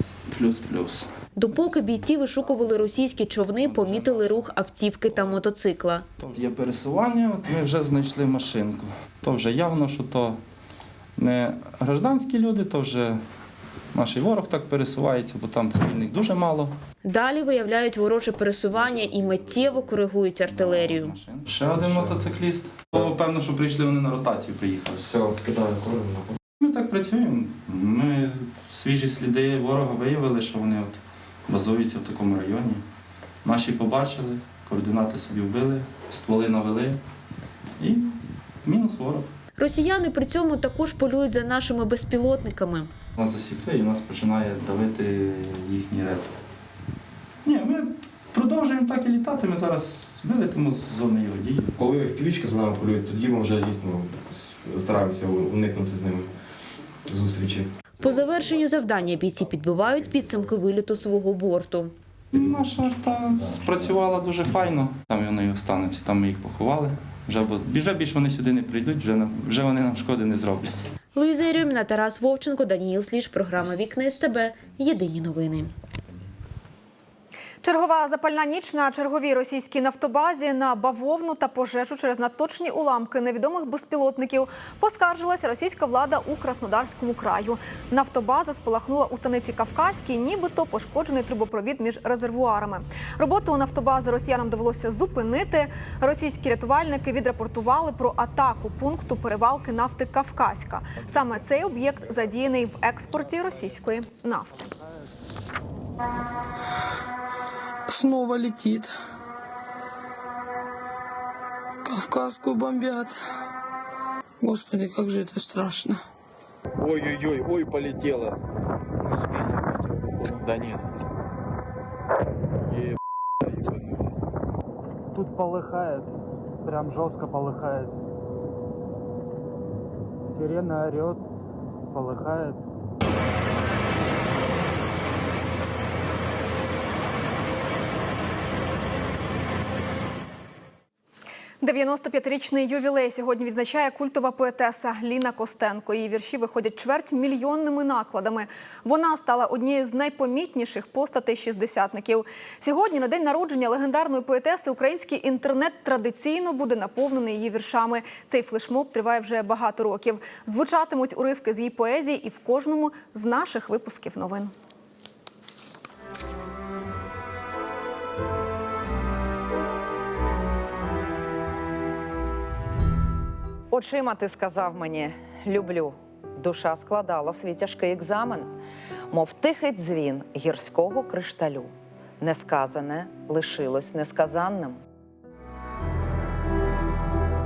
Плюс-плюс. Допоки бійці вишукували російські човни, помітили рух автівки та мотоцикла. Тут є пересування, от ми вже знайшли машинку. То вже явно, що то не гражданські люди, то вже наш ворог так пересувається, бо там цивільних дуже мало. Далі виявляють вороже пересування і миттєво коригують артилерію. Машин. Ще один мотоцикліст. То, певно, що прийшли вони на ротацію, приїхали. Все, скидаю корм. Ми так працюємо. Ми свіжі сліди ворога виявили, що вони от базуються в такому районі. Наші побачили, координати собі вбили, стволи навели і мінус ворог. Росіяни при цьому також полюють за нашими безпілотниками. Нас засікли і нас починає давити їхній реп. Ні, ми продовжуємо так і літати. Ми зараз вилетимо з зони його дії. Коли впівічки за нами полюють, тоді ми вже дійсно стараємося уникнути з ними зустрічі. По завершенню завдання бійці підбивають підсумки виліту свого борту. Наша арта спрацювала дуже файно. Там вони і остануться, там ми їх поховали. Вже, вже більш вони сюди не прийдуть, вже, нам- вже вони нам шкоди не зроблять. Луїза Єрьоміна, Тарас Вовченко, Даніїл Сліж, програма Вікна СТБ. Єдині новини. Чергова запальна ніч на черговій російській нафтобазі на бавовну та пожежу через наточні уламки невідомих безпілотників поскаржилася російська влада у Краснодарському краю. Нафтобаза спалахнула у станиці Кавказькій, нібито пошкоджений трубопровід між резервуарами. Роботу нафтобази росіянам довелося зупинити. Російські рятувальники відрапортували про атаку пункту перевалки нафти Кавказька. Саме цей об'єкт задіяний в експорті російської нафти. Снова летит. Кавказскую бомбят. Господи, как же это страшно. Ой-ой-ой, ой, полетело. Да нет. Е. Тут полыхает, прям жестко полыхает. Сирена орет, полыхает. 95-річний ювілей сьогодні відзначає культова поетеса Ліна Костенко. Її вірші виходять чверть мільйонними накладами. Вона стала однією з найпомітніших постатей шістдесятників. Сьогодні, на день народження легендарної поетеси, український інтернет традиційно буде наповнений її віршами. Цей флешмоб триває вже багато років. Звучатимуть уривки з її поезії і в кожному з наших випусків новин. Очима ти сказав мені люблю. Душа складала свій тяжкий екзамен, мов тихий дзвін гірського кришталю. Несказане лишилось несказанним.